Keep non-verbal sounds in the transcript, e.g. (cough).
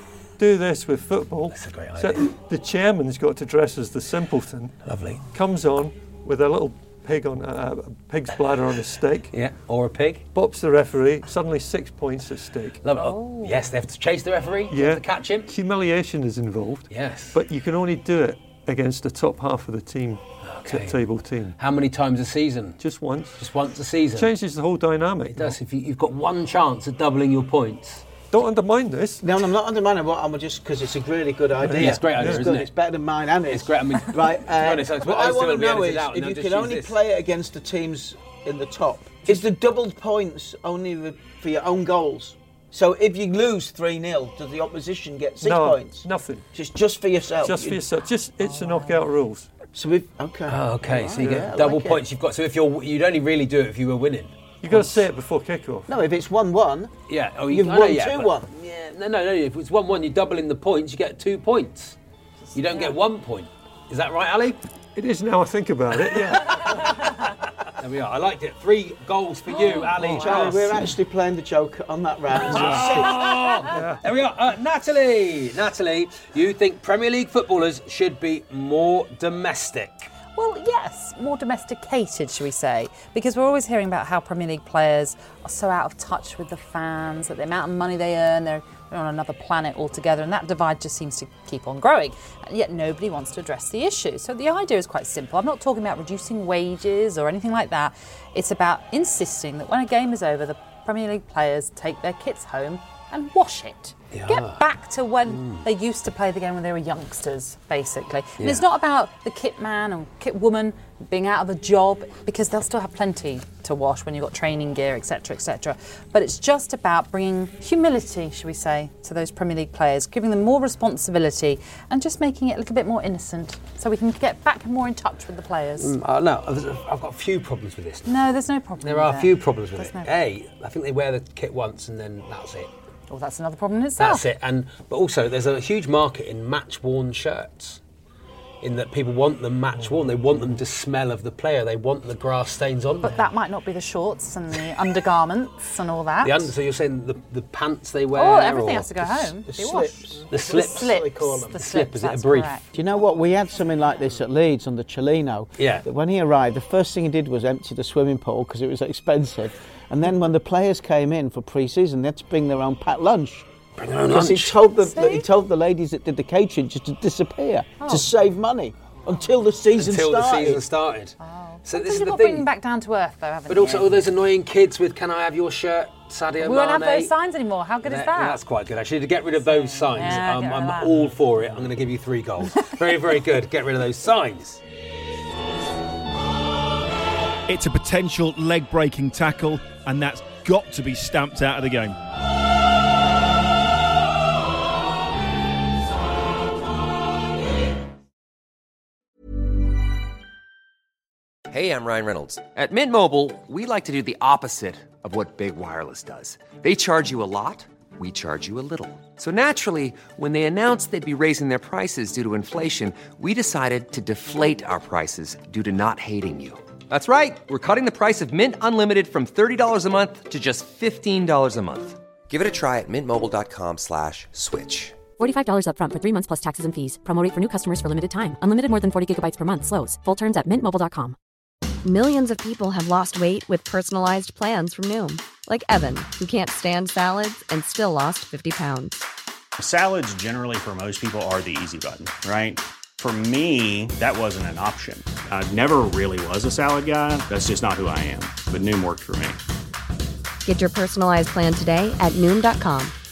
Do this with football. That's a great idea. the chairman's got to dress as the simpleton. Lovely. Comes on with a little pig on uh, a pig's bladder on a stick. Yeah, or a pig. Bops the referee. Suddenly six points at stake. Love it. Oh. Yes, they have to chase the referee. They have to catch him. Humiliation is involved. Yes. But you can only do it against the top half of the team, t- Okay. table team. How many times a season? Just once. Just once a season. Changes the whole dynamic. It does. If you, you've got one chance of doubling your points. Don't undermine this. No, I'm not undermining what I'm just because it's a really good idea. Yeah, it's a great idea, It's isn't it? It's better than mine and it's great. I mean, (laughs) right. (laughs) to be Uh, honest, I was- what I I was want gonna to be know edited is out and if I'll you just could use only this. play it against the teams in the top. Is the doubled points only re- for your own goals? So if you lose three 0 does the opposition get six no, points? nothing. Just just for yourself. Just for You- yourself. Just it's the knockout rules. So we okay. Oh, okay. So you Yeah, I get double like it. points. You've got. So if you're, you'd only really do it if you were winning. You got to say it before kickoff. No, if it's one-one. Yeah. Oh, You've I know, won yeah, but- 2-1. Yeah. No, no, no. If it's one-one, you're doubling the points. You get two points. You don't get one point. Is that right, Ali? It is now I think about it. Yeah. (laughs) There we are. I liked it. Three goals for Oh, you, Ali. Charlie, Charles. we're actually playing the Joker on that (laughs) round. Oh, (laughs) there we are. Uh, Natalie, Natalie, you think Premier League footballers should be more domestic? Well, yes, more domesticated, should we say? Because we're always hearing about how Premier League players are so out of touch with the fans, that the amount of money they earn, they're they're on another planet altogether, and that divide just seems to keep on growing. And yet nobody wants to address the issue. So the idea is quite simple. I'm not talking about reducing wages or anything like that. It's about insisting that when a game is over, the Premier League players take their kits home and wash it. Get back to Mm. when they used to play the game when they were youngsters, basically. And it's Yeah. not about the kit man or kit woman being out of a job because they'll still have plenty to wash when you've got training gear, etc., etc. But it's just about bringing humility, should we say, to those Premier League players, giving them more responsibility and just making it a little bit more innocent so we can get back more in touch with the players. Mm, uh, no, I've I've got a few problems with this. No, there's no problem. There with are a it. few problems with There's it. no- A, I think they wear the kit once and then that's it. Well, Oh, that's another problem in itself. That's it. And but also, there's a huge market in match-worn shirts. In that people want them match-worn. They want them to smell of the player. They want the grass stains on But them. that might not be the shorts and the (laughs) undergarments and all that. The under, so you're saying the, the pants they wear? Oh, everything or- has to go home. be washed. The slips. slips. The slips. that's correct. Do you know what? We had something like this at Leeds under Chelino. Yeah. That When he arrived, the first thing he did was empty the swimming pool because it was expensive. And then when the players came in for pre-season, they had to bring their own packed lunch. Bring their own He lunch. told, the, that he told the ladies that did the catering just to disappear Oh. to save money until the season Until started. the season started. Oh, So this is Sometimes you've the got to bring thing. them back down to earth, though, haven't But you? also all those annoying kids with "Can I have your shirt?" Sadio we won't have Mane. those signs anymore. How good is That- that? That's quite good, actually. To get rid of those signs, Yeah, um, get rid of I'm that. all for it. I'm going to give you three (laughs) goals. very, very good. Get rid of those signs. It's a potential leg breaking tackle, and that's got to be stamped out of the game. Hey, I'm Ryan Reynolds. At Mint Mobile, we like to do the opposite of what Big Wireless does. They charge you a lot, we charge you a little. So naturally, when they announced they'd be raising their prices due to inflation, we decided to deflate our prices due to not hating you. That's right. We're cutting the price of Mint Unlimited from $30 a month to just $15 a month. Give it a try at mintmobile.com slash switch. $45 upfront for three months plus taxes and fees. Promo rate for new customers for limited time. Unlimited more than 40 gigabytes per month. Slows. Full terms at mintmobile.com. Millions of people have lost weight with personalized plans from Noom, like Evan, who can't stand salads and still lost 50 pounds. Salads, generally, for most people, are the easy button, right? For me, that wasn't an option. I never really was a salad guy. That's just not who I am. But Noom worked for me. Get your personalized plan today at Noom.com.